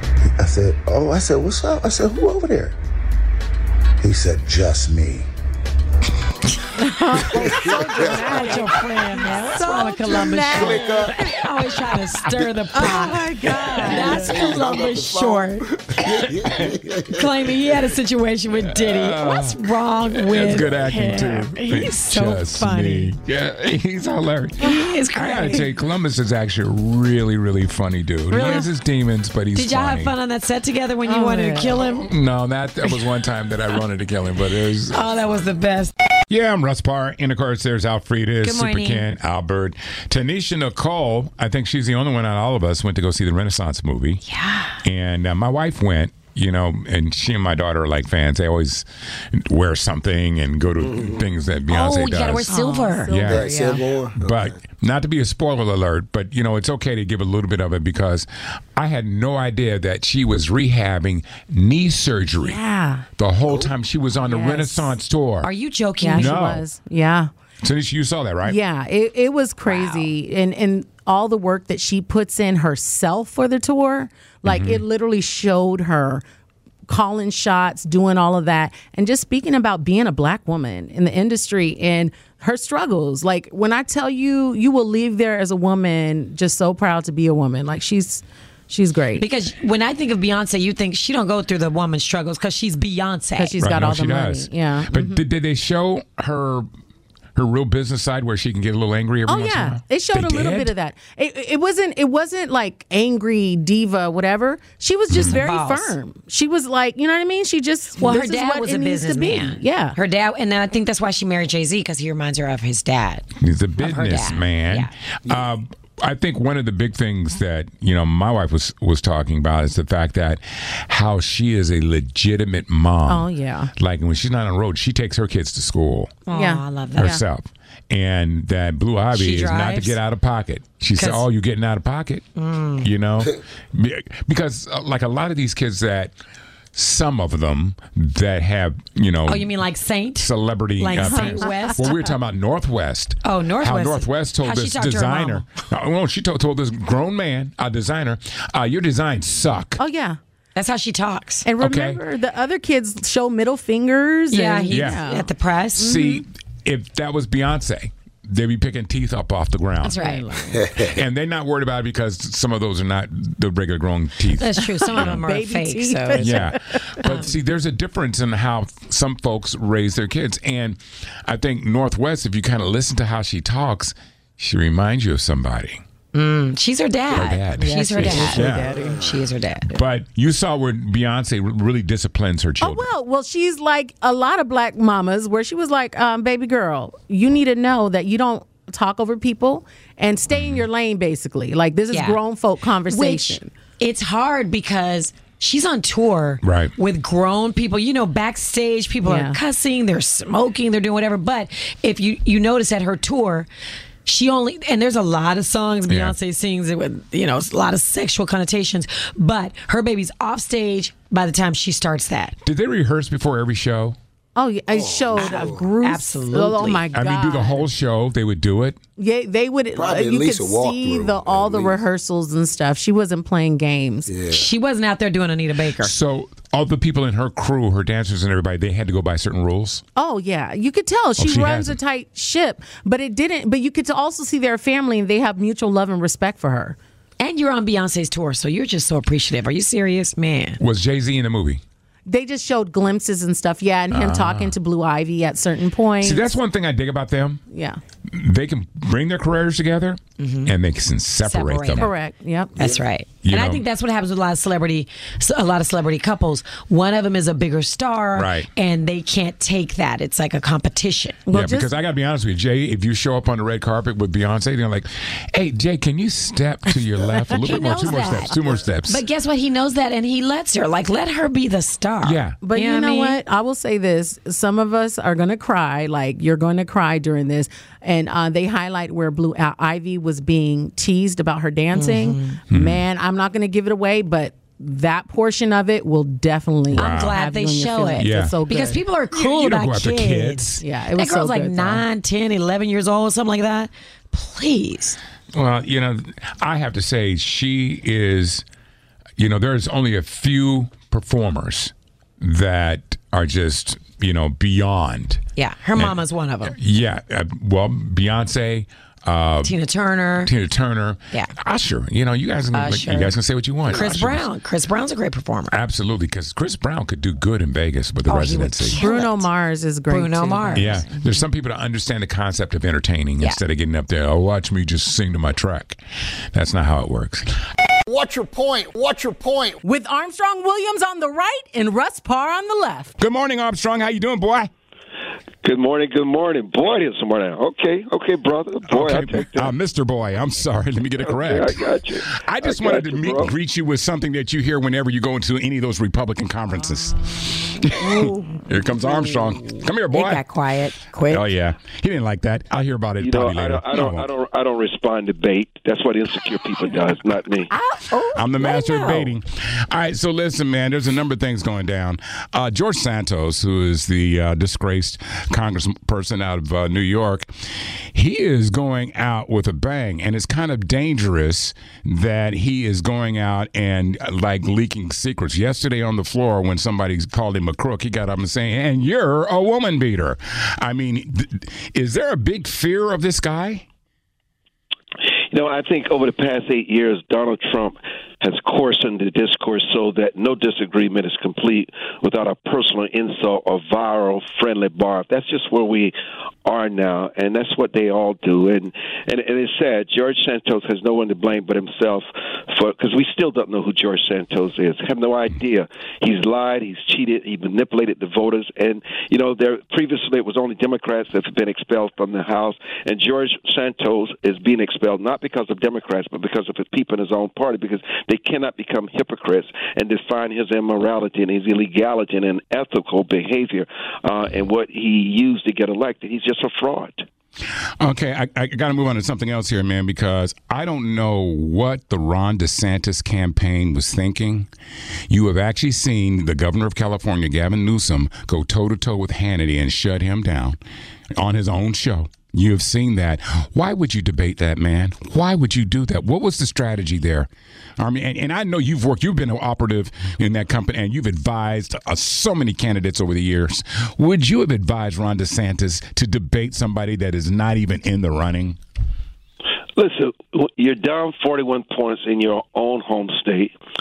I said, "Oh, I said, what's up?" I said, "Who over there?" He said, "Just me." That's your friend, man. What's wrong with Columbus dramatic. Short? Always trying to stir the pot. Oh my God. That's Columbus Short. Claiming he had a situation with Diddy. What's wrong with That's good acting him? too. He's It's so just funny. me. Yeah, he's hilarious. He is I gotta tell crazy. you, Columbus is actually a really, really funny dude. He Really? has his demons, but he's Did y'all funny. have fun on that set together when you wanted to kill him? No, that, that was one time that I wanted to kill him, but it was Oh, that was the best. Yeah, I'm Russ Parr. And of course, there's Alfreda, Good Super morning. Ken, Albert, Tanisha Nicole. I think she's the only one out of all of us went to go see the Renaissance movie. Yeah. And uh, my wife went. you know, and she and my daughter are like fans. They always wear something and go to things that Beyonce oh, you does. gotta wear silver. Yeah. Silver, Right, yeah. More. But not to be a spoiler alert, but you know, it's okay to give a little bit of it because I had no idea that she was rehabbing knee surgery Yeah. the whole time she was on the Oh. Yes. Renaissance tour. Are you joking? Yeah, me? she No. was. Yeah. Tanisha, you saw that, right? Yeah, it, it was crazy. And and all the work that she puts in herself for the tour, like Mm-hmm. it literally showed her calling shots, doing all of that. And just speaking about being a black woman in the industry and her struggles. Like when I tell you you will leave there as a woman just so proud to be a woman. Like she's she's great. Because when I think of Beyonce, you think she don't go through the woman struggles because she's Beyonce. Because she's got no, all the she money. does. Yeah. mm-hmm. But did, did they show her her real business side where she can get a little angry every Oh once in a yeah, while? it showed They a little did? bit of that. It, it wasn't it wasn't like angry diva whatever. She was Mm-hmm. just very Boss. firm. She was like, you know what I mean? She just well, her this is dad what was it a needs to be. businessman. Yeah, her dad, and then I think that's why she married Jay Z because he reminds her of his dad. He's a I've heard that. businessman. Uh, I think one of the big Mm-hmm. things that you know my wife was was talking about is the fact that how she is a legitimate mom. Oh, yeah. Like when she's not on the road, she takes her kids to school yeah. I love that. herself, and that Blue Ivy She is not to drives? Mm. get out of pocket. She said, 'Cause- "Oh, you getting out of pocket?" You know, Be- because uh, like a lot of these kids that some of them that have you know Oh, you mean like Saint? celebrity Like uh, Saint parents. West? Well, we were talking about Northwest. How Oh, Northwest. Northwest told How she this talked to her designer. Uh, well, she told, told this grown man, a designer, uh, your designs suck. oh yeah. That's how she talks. And Okay. remember, the other kids show middle fingers. yeah, and- he's Yeah. at the press. Mm-hmm. See, if that was Beyonce, they'd be picking teeth up off the ground. That's right. and they're not worried about it because some of those are not the regular grown teeth. That's true. Some of them are Baby fake. teeth. So it's- yeah. But see, there's a difference in how some folks raise their kids. And I think Northwest, if you kind of listen to how she talks, she reminds you of somebody. she's her dad. Her dad. She's her Yes, dad. she is. She is her dad. But you saw where Beyonce really disciplines her Oh children. well, well she's like a lot of black mamas where she was like, um, "Baby girl, you need to know that you don't talk over people and stay in your lane." Basically, like this is Mm-hmm. Yeah. grown folk Which conversation. it's hard because she's on tour Right. with grown people. You know, backstage people Yeah. are cussing, they're smoking, they're doing whatever. But if you you notice at her tour. She only and there's a lot of songs Yeah. Beyonce sings with you know a lot of sexual connotations, but her baby's off stage by the time she starts that. Did they rehearse before every show? Oh, yeah, it showed a gruesome. absolutely. Oh my I god! mean, do the whole show? They would do it. Yeah, they would. Probably at you least could a walkthrough, see the at all the least. rehearsals and stuff. She wasn't playing games. She wasn't out there doing Anita Baker. So all the people in her crew, her dancers and everybody, they had to go by certain rules. Oh yeah, you could tell she, she runs hasn't. a tight ship, but it didn't. But you could also see their family and they have mutual love and respect for her. And you're on Beyonce's tour, so you're just so appreciative. Are you serious, man? Was Jay Z in the movie? They just showed glimpses and stuff. Yeah, and him talking to Blue Ivy at certain points. Ah. See, that's one thing I dig about them. yeah, They can bring their careers together, and they can separate, Mm-hmm. Separate them. them. correct. Yep. That's right. You and I know. think that's what happens with a lot of celebrity, a lot of celebrity couples. One of them is a bigger star, Right. And they can't take that. It's like a competition. Well, yeah, just- because I got to be honest with you, Jay. If you show up on the red carpet with Beyonce, they're like, "Hey, Jay, can you step to your left a little bit more? knows Two more that. steps. Two more steps." But guess what? He knows that, and he lets her. Like, let her be the star. Yeah. But you I know mean? what? I will say this: some of us are going to cry. Like you're going to cry during this, and uh, they highlight where Blue I- Ivy was being teased about her dancing. Mm-hmm. Hmm. Man, I'm not going to give it away, but that portion of it will definitely. I'm glad have they you in your show feelings. it. Yeah. It's so good. Because people are cruel you don't about go after kids. kids. Yeah, it that was so girl's like good, though. nine, ten, eleven 9, 10, 11 years old, something like that. Please. Well, you know, I have to say she is. You know, there's only a few performers that are just you know beyond. Yeah. Her mama's one of them. Yeah. Uh, well, Beyonce, uh, Tina Turner. Tina Turner, Yeah. Usher. You know, you guys, can, Usher. you guys can say what you want. Chris Usher was- Brown. Chris Brown's a great performer. Absolutely, because Chris Brown could do good in Vegas with the Oh, he would residency. kill Bruno it. Mars is great. Bruno too. Mars. Yeah, there's some people that understand the concept of entertaining instead of getting up there. Oh, watch me just sing to my track. That's not how it works. What's your point? What's your point? With Armstrong Williams on the right and Russ Parr on the left. Good morning, Armstrong. How you doing, boy? Good morning. Good morning. Boy, it is somewhere now. Okay. Okay, brother. Boy, I Okay, take that. uh, Mr. Boy, I'm sorry. Let me get it correct. I got you. I just I got wanted to you, meet, bro. greet you with something that you hear whenever you go into any of those Republican conferences. here comes Armstrong. Come here, It boy. got quiet quick. Oh yeah, he didn't like that. I'll hear about it You know, probably I later. Oh, don't, I No, don't, won't. I don't, I don't respond to bait. That's what insecure people does, not me. I'm the master of baiting. All right, so listen, man, there's a number of things going down. Uh, George Santos, who is the uh, disgraced congressperson out of uh, New York, he is going out with a bang, and it's kind of dangerous that he is going out and uh, like leaking secrets. Yesterday on the floor, when somebody called him a crook, he got up and saying, "And you're a woman beater." I mean, th- is there a big fear of this guy? You know, I think over the past eight years, Donald Trump has coarsened the discourse so that no disagreement is complete without a personal insult or viral friendly barf. That's just where we are now, and that's what they all do. And and, and it's sad. George Santos has no one to blame but himself for because we still don't know who George Santos is. Have no idea. He's lied. He's cheated. He manipulated the voters. And you know, there previously it was only Democrats that have been expelled from the House. And George Santos is being expelled not because of Democrats, but because of his people in his own party, because they cannot become hypocrites and define his immorality and his illegality and unethical behavior uh, and what he used to get elected. He's just a fraud. Okay, I, I got to move on to something else here, man, because I don't know what the Ron DeSantis campaign was thinking. You have actually seen the governor of California, Gavin Newsom, go toe to toe with Hannity and shut him down on his own show. You have seen that. Why would you debate that, man? Why would you do that? What was the strategy there? I mean, and, and I know you've worked, you've been an operative in that company, and you've advised uh, so many candidates over the years. Would you have advised Ron DeSantis to debate somebody that is not even in the running? Listen, you're down 41 points in your own home state.